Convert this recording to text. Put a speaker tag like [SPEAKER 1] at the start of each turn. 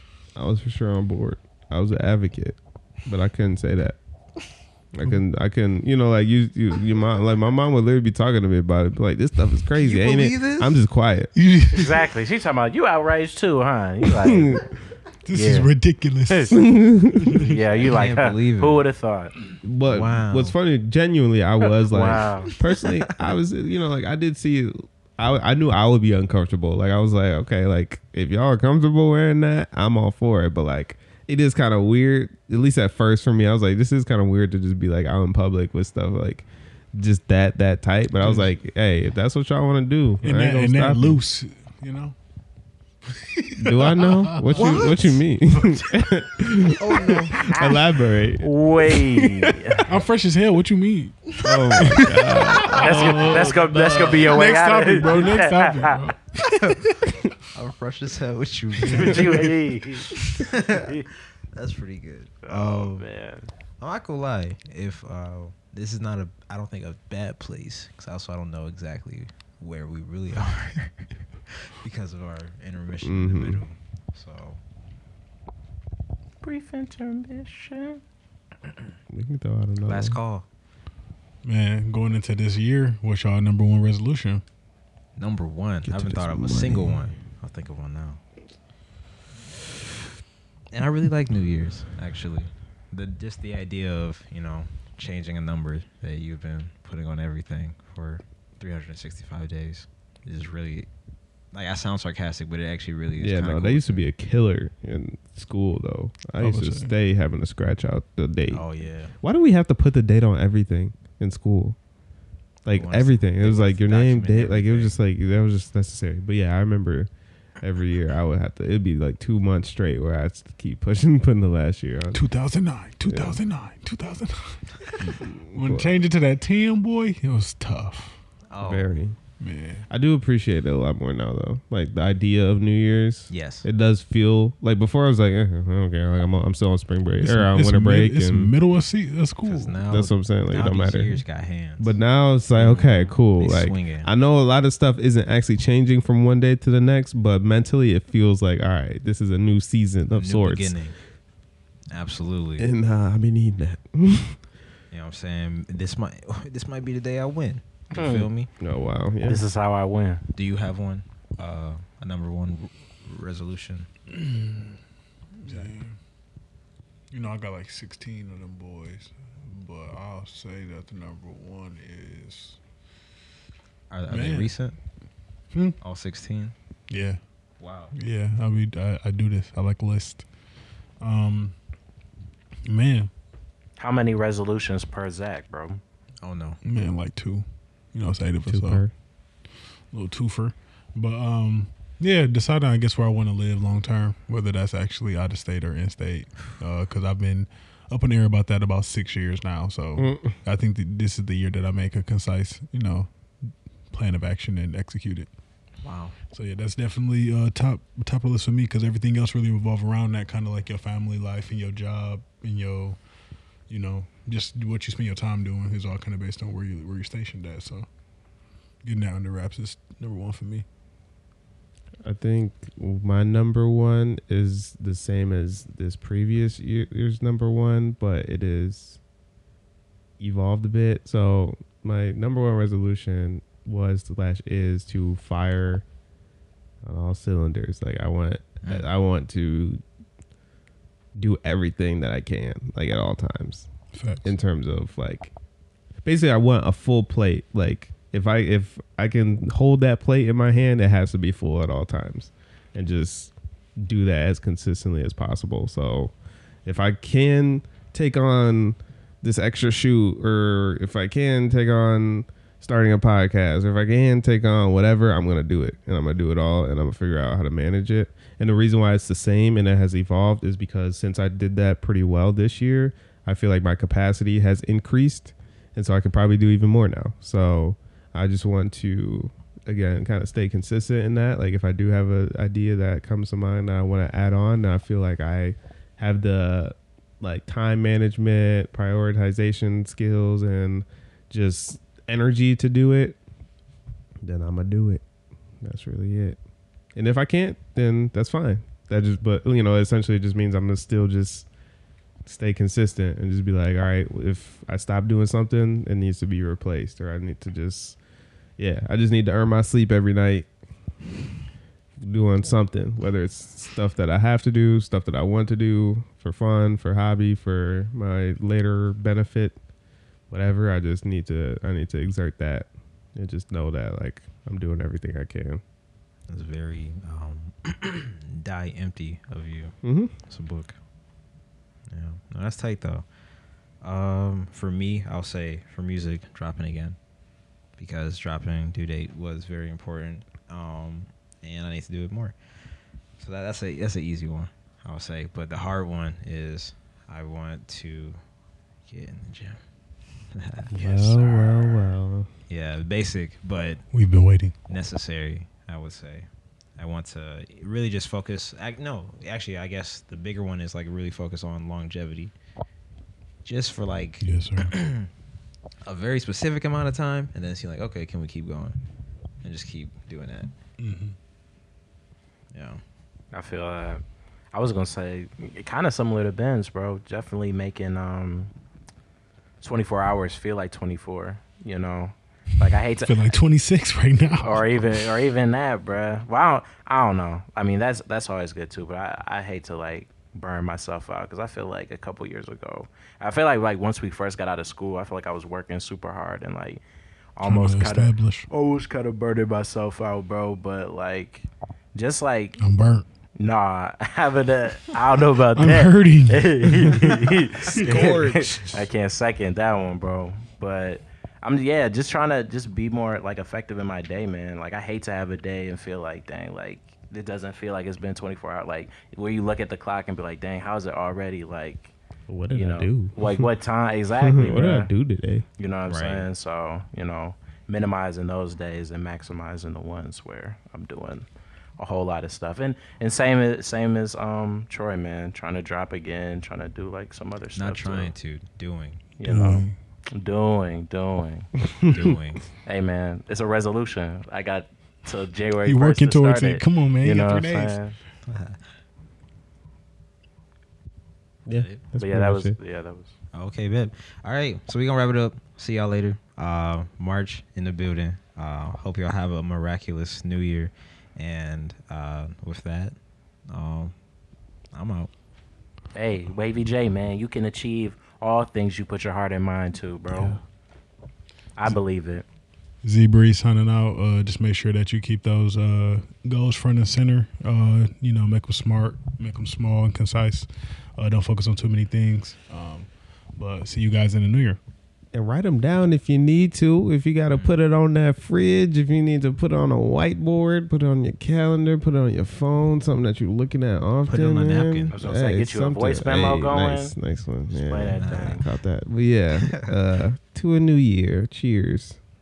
[SPEAKER 1] I was for sure on board. I was an advocate, but I couldn't say that. I couldn't. I couldn't. You know, like you, you, your mom. Like my mom would literally be talking to me about it. Be like, this stuff is crazy,
[SPEAKER 2] You
[SPEAKER 1] ain't
[SPEAKER 2] believe
[SPEAKER 1] it?
[SPEAKER 2] this?
[SPEAKER 1] I'm just quiet.
[SPEAKER 3] You-
[SPEAKER 4] Exactly. She's talking about you outraged too, huh? You like,
[SPEAKER 3] this
[SPEAKER 4] Yeah.
[SPEAKER 3] is ridiculous.
[SPEAKER 4] yeah, you like,
[SPEAKER 2] can't
[SPEAKER 4] huh,
[SPEAKER 2] believe it.
[SPEAKER 4] who would have thought?
[SPEAKER 1] But
[SPEAKER 2] Wow.
[SPEAKER 1] what's funny, genuinely, I was like,
[SPEAKER 4] Wow.
[SPEAKER 1] personally, I was, you know, like I did see, I, I knew I would be uncomfortable. Like I was like, okay, like if y'all are comfortable wearing that, I'm all for it. But like, it is kind of weird, at least at first for me. I was like, this is kind of weird to just be like out in public with stuff like just that that tight. But I was like, hey, if that's what y'all want to do,
[SPEAKER 3] and
[SPEAKER 1] I ain't
[SPEAKER 3] that,
[SPEAKER 1] gonna
[SPEAKER 3] and
[SPEAKER 1] stop
[SPEAKER 3] that
[SPEAKER 1] you.
[SPEAKER 3] loose, you know?
[SPEAKER 1] Do I know what, you what you mean?
[SPEAKER 2] Oh no.
[SPEAKER 1] Elaborate.
[SPEAKER 4] Wait,
[SPEAKER 3] I'm fresh as hell. What you mean?
[SPEAKER 1] Oh my God.
[SPEAKER 4] that's gonna that's gonna that's gonna be your way
[SPEAKER 3] Oh, Next
[SPEAKER 4] out.
[SPEAKER 3] topic, bro. Next topic, bro.
[SPEAKER 2] I'm fresh as hell with you. That's pretty good. Um,
[SPEAKER 4] oh man,
[SPEAKER 2] I'm not gonna lie. If uh, this is not a, I don't think a bad place because also I don't know exactly where we really are because of our intermission in the
[SPEAKER 1] Mhm.
[SPEAKER 2] middle. So
[SPEAKER 4] brief intermission.
[SPEAKER 1] We can throw out another
[SPEAKER 2] last
[SPEAKER 1] one.
[SPEAKER 2] call
[SPEAKER 3] Man, going into this year, what's y'all number one resolution?
[SPEAKER 2] number one.
[SPEAKER 1] Get
[SPEAKER 2] I
[SPEAKER 1] to
[SPEAKER 2] haven't
[SPEAKER 1] this
[SPEAKER 2] thought of a
[SPEAKER 1] money.
[SPEAKER 2] single one. I'll think of one now. And I really like New Year's actually. The just the idea of you know changing a number that you've been putting on everything for 365 days is really like I sound sarcastic, but it actually really is.
[SPEAKER 1] Yeah, no,
[SPEAKER 2] kinda
[SPEAKER 1] that
[SPEAKER 2] cool.
[SPEAKER 1] used to be a killer in school though. I
[SPEAKER 3] Oh,
[SPEAKER 1] used to
[SPEAKER 3] was it?
[SPEAKER 1] stay having to scratch out the date.
[SPEAKER 2] Oh yeah.
[SPEAKER 1] Why do we have to put the date on everything in school? Like
[SPEAKER 2] wanna-
[SPEAKER 1] everything. It
[SPEAKER 2] they
[SPEAKER 1] was
[SPEAKER 2] wanna
[SPEAKER 1] like your name,
[SPEAKER 2] document
[SPEAKER 1] date, like it was
[SPEAKER 2] everything.
[SPEAKER 1] just like that was just necessary. But yeah, I remember every year I would have to it'd be like two months straight where I had to keep pushing putting the last year on.
[SPEAKER 3] 2009, 2009, 2009. when change it to that 10, boy, it was tough.
[SPEAKER 2] Oh,
[SPEAKER 1] Very.
[SPEAKER 3] Man.
[SPEAKER 1] I do appreciate it a lot more now, though. Like the idea of New Year's,
[SPEAKER 2] Yes.
[SPEAKER 1] it does feel like before I was like, eh, I don't care. Like I'm, I'm still on spring break
[SPEAKER 3] It's,
[SPEAKER 1] or on
[SPEAKER 3] it's
[SPEAKER 1] winter
[SPEAKER 3] mid-
[SPEAKER 1] break,
[SPEAKER 3] it's
[SPEAKER 1] and
[SPEAKER 3] middle of season. That's cool.
[SPEAKER 2] 'Cause now-
[SPEAKER 1] that's what I'm saying. Like it
[SPEAKER 2] now
[SPEAKER 1] don't
[SPEAKER 2] these
[SPEAKER 1] matter.
[SPEAKER 2] years got hands.
[SPEAKER 1] But now it's like, okay, cool.
[SPEAKER 2] They
[SPEAKER 1] like
[SPEAKER 2] swinging.
[SPEAKER 1] I know a lot of stuff isn't actually changing from one day to the next, but mentally it feels like, all right, this is a new season of
[SPEAKER 2] New
[SPEAKER 1] sorts.
[SPEAKER 2] beginning. Absolutely.
[SPEAKER 1] And uh, I've been needing that.
[SPEAKER 2] You know what I'm saying? This might this might be the day I win. You
[SPEAKER 4] Hmm.
[SPEAKER 2] feel me?
[SPEAKER 1] Oh wow, yeah.
[SPEAKER 4] This is how I win.
[SPEAKER 2] Do you have one? Uh, a number one r- resolution?
[SPEAKER 3] Damn. You know, I got like 16 of them boys, but I'll say that the number one is.
[SPEAKER 2] Are, are they
[SPEAKER 3] Man.
[SPEAKER 2] recent?
[SPEAKER 3] Hmm?
[SPEAKER 2] All 16?
[SPEAKER 3] Yeah,
[SPEAKER 2] Wow.
[SPEAKER 3] yeah. I mean, I, I do this. I like lists. Um, man,
[SPEAKER 4] How many resolutions per Zach, bro?
[SPEAKER 2] Oh no.
[SPEAKER 3] man, like two. You know, it's eight of us.
[SPEAKER 1] Two
[SPEAKER 3] so
[SPEAKER 1] per.
[SPEAKER 3] little twofer. But um, yeah, deciding I guess where I want to live long term, whether that's actually out of state or in state, because I've been up in the air about that about six years now. So
[SPEAKER 1] Mm.
[SPEAKER 3] I think that this is the year that I make a concise, you know, plan of action and execute it.
[SPEAKER 2] Wow.
[SPEAKER 3] So yeah, that's definitely uh, top top of the list for me because everything else really revolve around that kind of like your family life and your job and your, you know, just what you spend your time doing is all kind of based on where you where you're stationed at. So getting that under wraps is number one for me.
[SPEAKER 1] I think my number one is the same as this previous year- year's number one, but it is evolved a bit. So my number one resolution was slash is to fire on all cylinders. Like I want,
[SPEAKER 2] Mm.
[SPEAKER 1] I want to do everything that I can, like at all times
[SPEAKER 3] Facts.
[SPEAKER 1] in terms of like basically I want a full plate. Like if I if I can hold that plate in my hand, it has to be full at all times. And just do that as consistently as possible. So if I can take on this extra shoot or if I can take on starting a podcast or if I can take on whatever, I'm gonna do it. And I'm gonna do it all and I'm gonna figure out how to manage it. And the reason why it's the same and it has evolved is because since I did that pretty well this year, I feel like my capacity has increased and so I can probably do even more now. So I just want to again kind of stay consistent in that. Like if I do have an idea that comes to mind that I want to add on, and I feel like I have the like time management, prioritization skills, and just energy to do it, then I'm gonna do it. That's really it. And if I can't, then that's fine. That just but you know, essentially it just means I'm gonna still just stay consistent and just be like, all right, if I stop doing something, it needs to be replaced, or I need to just, yeah, I just need to earn my sleep every night doing something, whether it's stuff that I have to do, stuff that I want to do for fun, for hobby, for my later benefit, whatever. I just need to, I need to exert that and just know that like I'm doing everything I can.
[SPEAKER 2] It's very um, die empty of you.
[SPEAKER 1] Mm-hmm.
[SPEAKER 2] It's a book. Yeah, no, that's tight though. Um, for me, I'll say for music, dropping again, because dropping due date was very important, um, and I need to do it more. So that, that's a that's an easy one, I would say. But the hard one is I want to get in the gym.
[SPEAKER 1] well, well, well.
[SPEAKER 2] yeah, basic but
[SPEAKER 3] We've been waiting.
[SPEAKER 2] necessary, I would say. I want to really just focus. I, no, actually, I guess the bigger one is like really focus on longevity, just for like
[SPEAKER 3] Yes, sir.
[SPEAKER 2] a very specific amount of time, and then see like, okay, can we keep going, and just keep doing that.
[SPEAKER 3] mm-hmm.
[SPEAKER 2] Yeah,
[SPEAKER 4] I feel uh, I was gonna say kind of similar to Ben's, bro. Definitely making um, 24 hours feel like 24. You know, like I hate to.
[SPEAKER 3] Feel like 26 right now.
[SPEAKER 4] or even or even that, bruh. Well, I don't, I don't know. I mean, that's that's always good too, but I, I hate to like burn myself out because I feel like a couple years ago, I feel like like once we first got out of school, I feel like I was working super hard and like almost
[SPEAKER 3] Almost
[SPEAKER 4] kind of
[SPEAKER 3] established.
[SPEAKER 4] almost kind of burning myself out, bro. But like, just like
[SPEAKER 3] I'm burnt.
[SPEAKER 4] nah, having a I don't know about
[SPEAKER 3] I'm
[SPEAKER 4] that.
[SPEAKER 3] hurting.
[SPEAKER 2] Scorched.
[SPEAKER 4] I can't second that one, bro. But I'm yeah, just trying to just be more like effective in my day, man. Like I hate to have a day and feel like dang, like it doesn't feel like it's been 24 hours. Like where you look at the clock and be like, dang, how is it already? Like
[SPEAKER 1] What did
[SPEAKER 4] you
[SPEAKER 1] I
[SPEAKER 4] know,
[SPEAKER 1] do?
[SPEAKER 4] like what time exactly?
[SPEAKER 1] what did I
[SPEAKER 4] bruh.
[SPEAKER 1] do today?
[SPEAKER 4] You know what I'm
[SPEAKER 2] Right.
[SPEAKER 4] saying? So you know, minimizing those days and maximizing the ones where I'm doing a whole lot of stuff. And and same as same as um Troy man, trying to drop again, trying to do like some other stuff.
[SPEAKER 2] Not
[SPEAKER 4] too,
[SPEAKER 2] trying to, doing,
[SPEAKER 4] you know.
[SPEAKER 3] Um,
[SPEAKER 4] Doing, doing.
[SPEAKER 2] doing.
[SPEAKER 4] hey man, it's a resolution. I got till January.
[SPEAKER 3] You
[SPEAKER 4] 1st
[SPEAKER 3] working
[SPEAKER 4] to start
[SPEAKER 3] towards it. Come on, man. You,
[SPEAKER 4] You know
[SPEAKER 3] got
[SPEAKER 4] what I'm
[SPEAKER 3] three days.
[SPEAKER 4] saying?
[SPEAKER 1] Yeah, that's
[SPEAKER 4] But
[SPEAKER 1] pretty
[SPEAKER 4] yeah, that
[SPEAKER 1] much
[SPEAKER 4] was
[SPEAKER 1] it.
[SPEAKER 4] yeah, that was
[SPEAKER 2] Okay, babe. All right, so we gonna wrap it up. See y'all later. Uh, March in the building. Uh, hope y'all have a miraculous New Year. And uh, with that, um, I'm out.
[SPEAKER 4] Hey, Wavy J, man, you can achieve all things you put your heart and mind to, bro.
[SPEAKER 3] Yeah.
[SPEAKER 4] I believe it.
[SPEAKER 3] Z Breeze signing out. Uh, just make sure that you keep those uh, goals front and center. Uh, you know, make them smart, make them small and concise. Uh, don't focus on too many things. Um, but see you guys in the new year.
[SPEAKER 1] and write them down if you need to. If you got to put it on that fridge, if you need to put it on a whiteboard, put it on your calendar, put it on your phone, something that you're looking at often.
[SPEAKER 2] it on a
[SPEAKER 1] man.
[SPEAKER 2] napkin. I
[SPEAKER 4] was gonna say, get you a
[SPEAKER 1] something-
[SPEAKER 4] voice memo going.
[SPEAKER 1] Nice, nice one.
[SPEAKER 4] Just
[SPEAKER 1] Yeah,
[SPEAKER 4] play that thing.
[SPEAKER 1] caught that. But yeah, uh, to a new year. Cheers.